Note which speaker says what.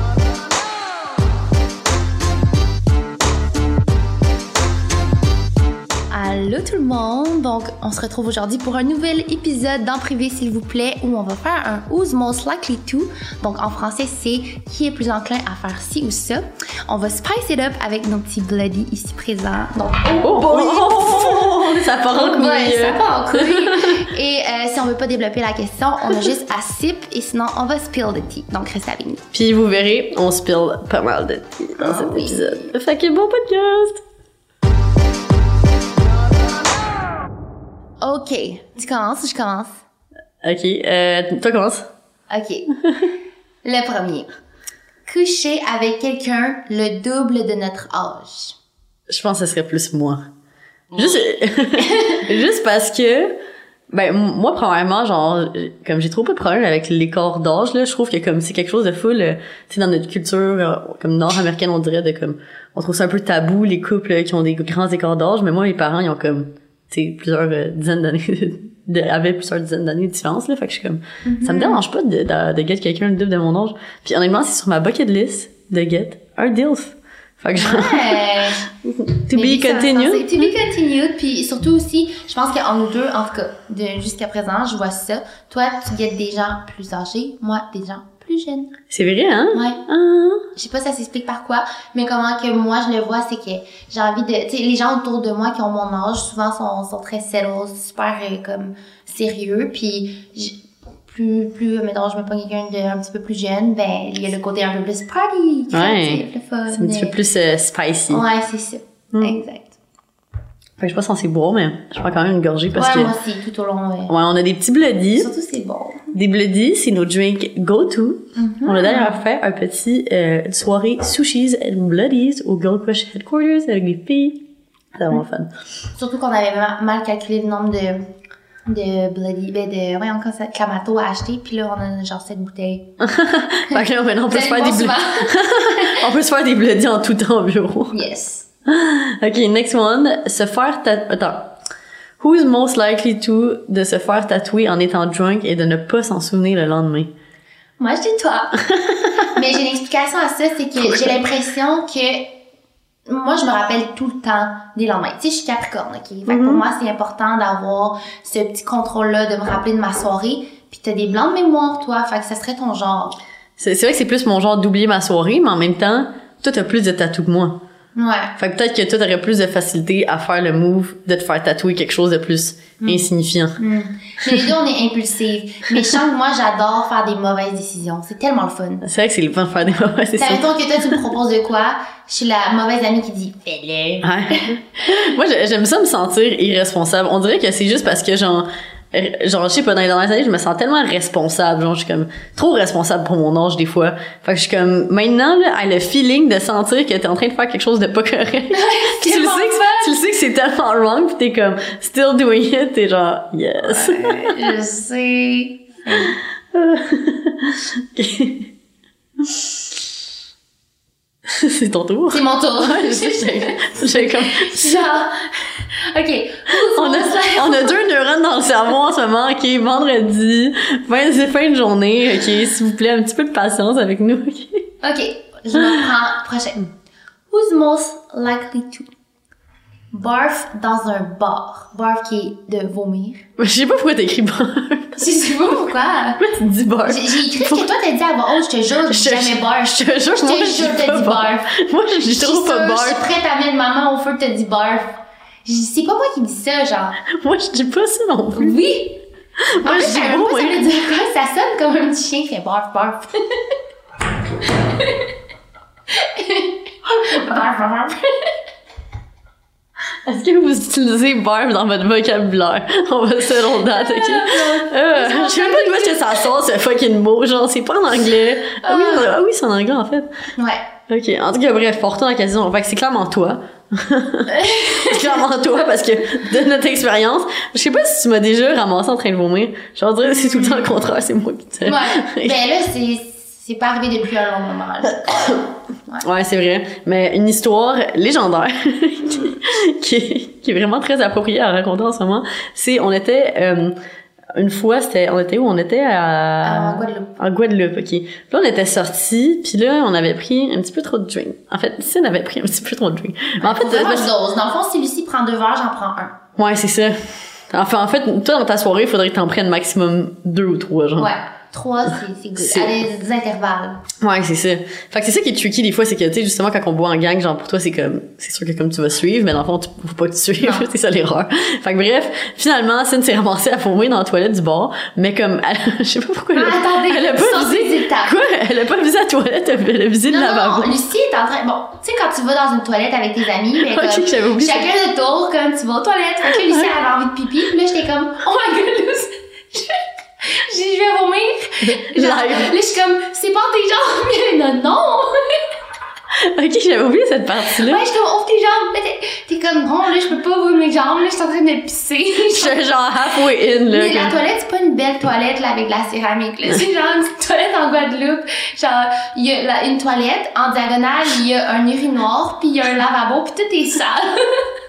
Speaker 1: Allô tout le monde! Donc, on se retrouve aujourd'hui pour un nouvel épisode d'En privé, s'il vous plaît, où on va faire un Who's Most Likely To. Donc, en français, c'est qui est plus enclin à faire ci ou ça. On va spice it up avec nos petits bloody ici présents. Donc,
Speaker 2: Oh, oh, ça part en couille.
Speaker 1: ouais, ça part en couille. Et euh, si on veut pas développer la question, on a juste à sip et sinon, on va spill the tea. Donc, restez avec nous.
Speaker 2: Puis vous verrez, on spill pas mal de tea dans
Speaker 1: Ah
Speaker 2: cet
Speaker 1: oui.
Speaker 2: épisode. Fait que bon podcast!
Speaker 1: OK. Tu commences ou je commence?
Speaker 2: Ok, euh, toi commence.
Speaker 1: OK. Le premier. Coucher avec quelqu'un le double de notre âge.
Speaker 2: Je pense que ce serait plus moi. Juste, juste parce que, ben, moi, premièrement, genre, comme j'ai trop peu de problèmes avec l'écart d'âge, là, je trouve que comme c'est quelque chose de full, euh, tu sais, dans notre culture, euh, comme nord-américaine, on dirait de comme, on trouve ça un peu tabou, les couples euh, qui ont des grands écarts d'âge, mais moi, mes parents, ils ont comme, tu sais, plusieurs dizaines d'années, de, avaient plusieurs dizaines d'années de différence, là, fait que je suis comme, ça me dérange pas de, de, de get quelqu'un le double de mon âge. Puis honnêtement, c'est sur ma bucket list de get un DILF. Fait que
Speaker 1: Ouais.
Speaker 2: to be continued.
Speaker 1: To be continued. Puis surtout aussi, je pense qu'en nous deux, en tout cas, de jusqu'à présent, je vois ça. Toi, tu guettes des gens plus âgés. Moi, des gens plus jeunes.
Speaker 2: C'est vrai, hein?
Speaker 1: Ouais.
Speaker 2: Ah.
Speaker 1: Je sais pas ça s'explique par quoi, mais comment que moi je le vois, c'est que j'ai envie de, tu sais, les gens autour de moi qui ont mon âge, souvent sont, sont très settled, super euh, comme sérieux, puis plus, plus, mettons, je me prends quelqu'un de un petit peu plus jeune, ben, il y a le côté un peu plus party, créatif, le fun.
Speaker 2: C'est un petit peu plus euh, spicy.
Speaker 1: Ouais, c'est ça.
Speaker 2: Mm.
Speaker 1: Exact.
Speaker 2: Fait que je suis pas censée boire, mais je prends quand même une gorgée parce
Speaker 1: ouais,
Speaker 2: que...
Speaker 1: moi aussi, tout au long. ouais.
Speaker 2: Ouais, on a des petits bloodies.
Speaker 1: Surtout, c'est bon.
Speaker 2: Des bloodies, c'est nos drinks go-to.
Speaker 1: Mhm.
Speaker 2: On a d'ailleurs fait un petit euh, une soirée sushis and bloodies au Girl Crush Headquarters avec des filles. C'est vraiment fun.
Speaker 1: Surtout qu'on avait ma- mal calculé le nombre de, de bloody, ben de, ouais, encore ça, Clamato à acheter, puis là, on a genre cette bouteille.
Speaker 2: fait que là, maintenant, on peut, se faire des
Speaker 1: voir
Speaker 2: blo-
Speaker 1: souvent.
Speaker 2: on peut se faire des bloodies en tout temps au bureau.
Speaker 1: Yes.
Speaker 2: Ok, next one. Se faire tatouer... Attends. Who's most likely to de se faire tatouer en étant drunk et de ne pas s'en souvenir le lendemain?
Speaker 1: Moi, je dis toi. Mais j'ai une explication à ça, c'est que j'ai l'impression que moi, je me rappelle tout le temps des lendemains. Tu sais, je suis Capricorne, OK? Fait que pour
Speaker 2: Mhm.
Speaker 1: moi, c'est important d'avoir ce petit contrôle-là, de me rappeler de ma soirée. Puis t'as des blancs de mémoire, toi. Fait que ça serait ton genre.
Speaker 2: C'est vrai que c'est plus mon genre d'oublier ma soirée, mais en même temps, toi, t'as plus de tatous que moi.
Speaker 1: Ouais.
Speaker 2: Fait que peut-être que toi, t'aurais plus de facilité à faire le move de te faire tatouer quelque chose de plus insignifiant.
Speaker 1: Hmm. Mais les deux, on est impulsifs. Mais je sens que moi, j'adore faire des mauvaises décisions. C'est tellement le fun.
Speaker 2: C'est vrai que c'est le fun de faire des mauvaises décisions.
Speaker 1: mettons que toi, tu me proposes de quoi? Je suis la mauvaise amie qui dit, fais-le.
Speaker 2: Ouais. moi, j'ai- j'aime ça me sentir irresponsable. On dirait que c'est juste parce que, genre, genre, je sais pas, dans les dernières années, je me sens tellement responsable. Genre, je suis comme trop responsable pour mon âge, des fois. Fait que je suis comme, maintenant, là, elle a le feeling de sentir que t'es en train de faire quelque chose de pas correct. tu, le sais que, tu le sais que c'est tellement wrong, pis t'es comme, still doing it, t'es genre, yes.
Speaker 1: Je sais.
Speaker 2: c'est ton tour.
Speaker 1: C'est mon tour.
Speaker 2: J'ai comme,
Speaker 1: Genre, ok.
Speaker 2: on a, on a deux neurones dans le cerveau en ce moment, ok, vendredi, fin, c'est fin de journée, ok, s'il vous plaît, un petit peu de patience avec nous, ok.
Speaker 1: Ok, je me prends prochaine. Who's most likely to barf dans un bar? Barf qui est de vomir.
Speaker 2: Je sais pas pourquoi t'écris bar.
Speaker 1: Je sais pas pourquoi.
Speaker 2: Pourquoi tu dis bar?
Speaker 1: J'ai écrit que toi t'as dit à voix haute, je te jure, je jamais barf.
Speaker 2: Je te jure,
Speaker 1: Je
Speaker 2: moi,
Speaker 1: te
Speaker 2: je
Speaker 1: jure, t'as
Speaker 2: pas
Speaker 1: dit barf.
Speaker 2: Moi, je dis trop pas
Speaker 1: sûre, je suis prête à mettre ma main au feu t'as dit barf. C'est pas moi qui dis ça, genre.
Speaker 2: Moi, je dis pas ça non plus.
Speaker 1: Oui!
Speaker 2: Moi,
Speaker 1: en
Speaker 2: je dis
Speaker 1: savais
Speaker 2: oh,
Speaker 1: pas ça veut dire quoi? Ça sonne comme un petit chien qui fait barf, barf. barf, barf, barf.
Speaker 2: Est-ce que vous utilisez barf dans votre vocabulaire? On va se rendre date, ok? Euh, je sais pas d'où est-ce que ça sort, ce fucking mot. Genre, c'est pas en anglais. Ah oui, ah oui c'est en anglais, en fait.
Speaker 1: Ouais.
Speaker 2: Ok, en tout cas, bref, à la question. Fait que c'est clairement toi. c'est clairement toi, parce que de notre expérience, je sais pas si tu m'as déjà ramassé en train de vomir. Dire, c'est tout le temps le contraire, c'est moi qui te...
Speaker 1: Ouais. ben là, c'est, c'est pas arrivé depuis un long moment.
Speaker 2: Ouais, c'est vrai. Mais une histoire légendaire qui, qui est, qui est vraiment très appropriée à raconter en ce moment, c'est on était euh, une fois, c'était, on était où? On était à...
Speaker 1: En Guadeloupe.
Speaker 2: En Guadeloupe, ok. Puis là, on était sortis, puis là, on avait pris un petit peu trop de drink. En fait, si on avait pris un petit peu trop de drink. Mais en fait,
Speaker 1: vraiment
Speaker 2: euh,
Speaker 1: que je dose. Dans le fond, si Lucie prend deux verres, j'en prends un.
Speaker 2: ouais, c'est ça. Enfin, en fait, toi, dans ta soirée, il faudrait que t'en prennes maximum deux ou trois, genre.
Speaker 1: Ouais. Trois, c'est good. À des intervalles.
Speaker 2: Ouais, c'est ça. Fait que c'est ça qui est tricky des fois, c'est que, tu sais, justement, quand on boit en gang, genre, pour toi, c'est comme, c'est sûr que comme tu vas suivre, mais dans le fond, tu, faut pas que tu suives,
Speaker 1: Non.
Speaker 2: c'est ça l'erreur. Fait que bref, finalement, Cyn s'est ramassée à vomir dans la toilette du bar, mais comme, elle- je sais pas pourquoi elle a,
Speaker 1: Ah, attendez,
Speaker 2: elle a pas visé, quoi? Elle a pas visé la toilette, elle a visé le lavabo.
Speaker 1: non, Lucie est en train. Bon, tu sais, quand tu vas dans une toilette avec tes amis, mais comme.
Speaker 2: ça.
Speaker 1: Chacun de tour, comme tu vas aux toilettes. Fait que Lucie, elle avait envie de pipi. Puis là, j'étais comme, oh my god, Lucie. J'ai dit, je vais vomir. Genre,
Speaker 2: Live.
Speaker 1: là, je suis comme, c'est pas tes jambes. Non, non.
Speaker 2: Ok, j'avais oublié cette partie-là.
Speaker 1: Ouais, je suis comme, ouvre tes jambes. Là, t'es- t'es comme, non, là, je peux pas ouvrir mes jambes. Là, je suis en train de pisser.
Speaker 2: J'étais genre halfway in, là.
Speaker 1: Mais la
Speaker 2: comme-
Speaker 1: toilette, c'est pas une belle toilette là, avec de la céramique. là. C'est genre une petite toilette en Guadeloupe. Genre, il y a la- une toilette, en diagonale, il y a un urinoir, puis il y a un lavabo, puis tout est sale.